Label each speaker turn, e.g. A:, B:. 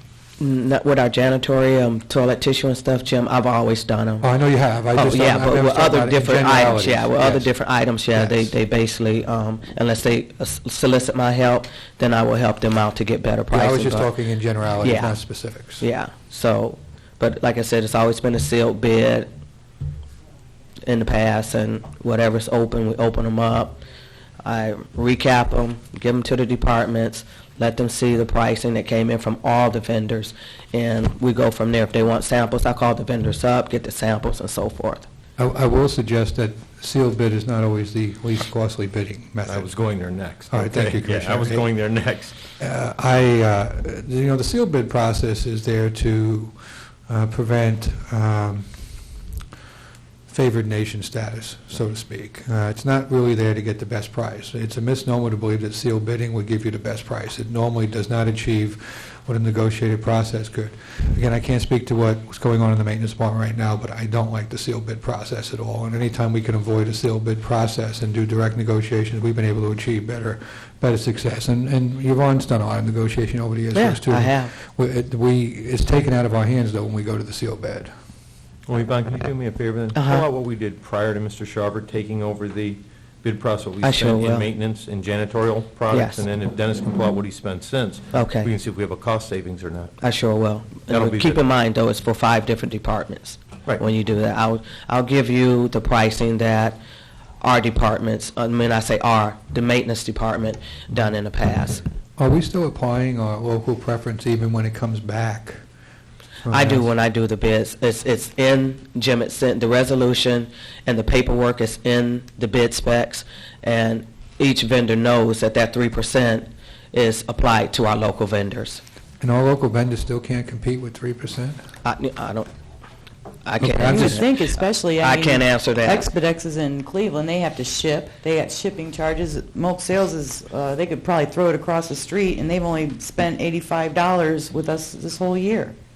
A: Not with our janitorium, toilet tissue and stuff, Jim, I've always done them.
B: Oh, I know you have. I
A: Oh,
B: just,
A: yeah,
B: I'm
A: but
B: I'm
A: with
B: just talking
A: other
B: about in
A: different items, yeah, with other
B: generalities. Yes.
A: different items, yeah, they,
B: Yes.
A: they basically, um, unless they uh, s- solicit my help, then I will help them out to get better
B: Yeah,
A: pricing.
B: I was just
A: but-
B: talking in generalities,
A: Yeah.
B: not specifics.
A: Yeah, so, but like I said, it's always been a sealed bid in the past, and whatever's open, we open them up. I recap them, give them to the departments, let them see the pricing that came in from all the vendors, and we go from there. If they want samples, I call the vendors up, get the samples and so forth.
B: I I will suggest that sealed bid is not always the least costly bidding method.
C: I was going there next.
B: All right, thank
C: Okay.
B: you,
C: Yeah, I
B: Commissioner.
C: was going there next.
B: Uh, I, uh, you know, the sealed bid process is there to uh, prevent um, favored nation status, so to speak. Uh, It's not really there to get the best price. It's a misnomer to believe that sealed bidding would give you the best price. It normally does not achieve what a negotiated process could. Again, I can't speak to what's going on in the maintenance department right now, but I don't like the sealed bid process at all. And anytime we can avoid a sealed bid process and do direct negotiations, we've been able to achieve better, better success. And and Yvonne's done a lot of negotiation over the years for
A: Yeah,
B: us, too.
A: I have.
B: We, it- we- it's taken out of our hands, though, when we go to the sealed bid.
C: Well, Yvonne, can you do me a favor then?
A: Uh-huh.
C: Fill out what we did prior to Mr. Sharber taking over the bid process. what we
A: I sure
C: spent
A: will.
C: In maintenance and janitorial products.
A: Yes.
C: And then if Dennis can pull out what he spent since.
A: Okay.
C: We can see if we have a cost savings or not.
A: I sure will.
C: That'll
A: And
C: be
A: Keep
C: good.
A: in mind, though, it's for five different departments.
C: Right.
A: When you do that, I'll, I'll give you the pricing that our departments, I mean, I say our, the maintenance department done in the past.
B: Are we still applying our local preference even when it comes back?
C: Oh,
B: Uh,
A: I do when I do the bids. It's, it's in Jim, it's in the resolution and the paperwork is in the bid specs. And each vendor knows that that three percent is applied to our local vendors.
B: And our local vendors still can't compete with 3%?
A: I, I don't, I
B: Okay,
A: can't
B: I'm
A: answer
D: You would
B: just-
A: that.
D: think especially,
A: I
D: I mean...
A: can't answer that.
D: Expedex is in Cleveland, they have to ship, they got shipping charges. Mulch Sales is, uh, they could probably throw it across the street, and they've only spent $85 with us this whole year.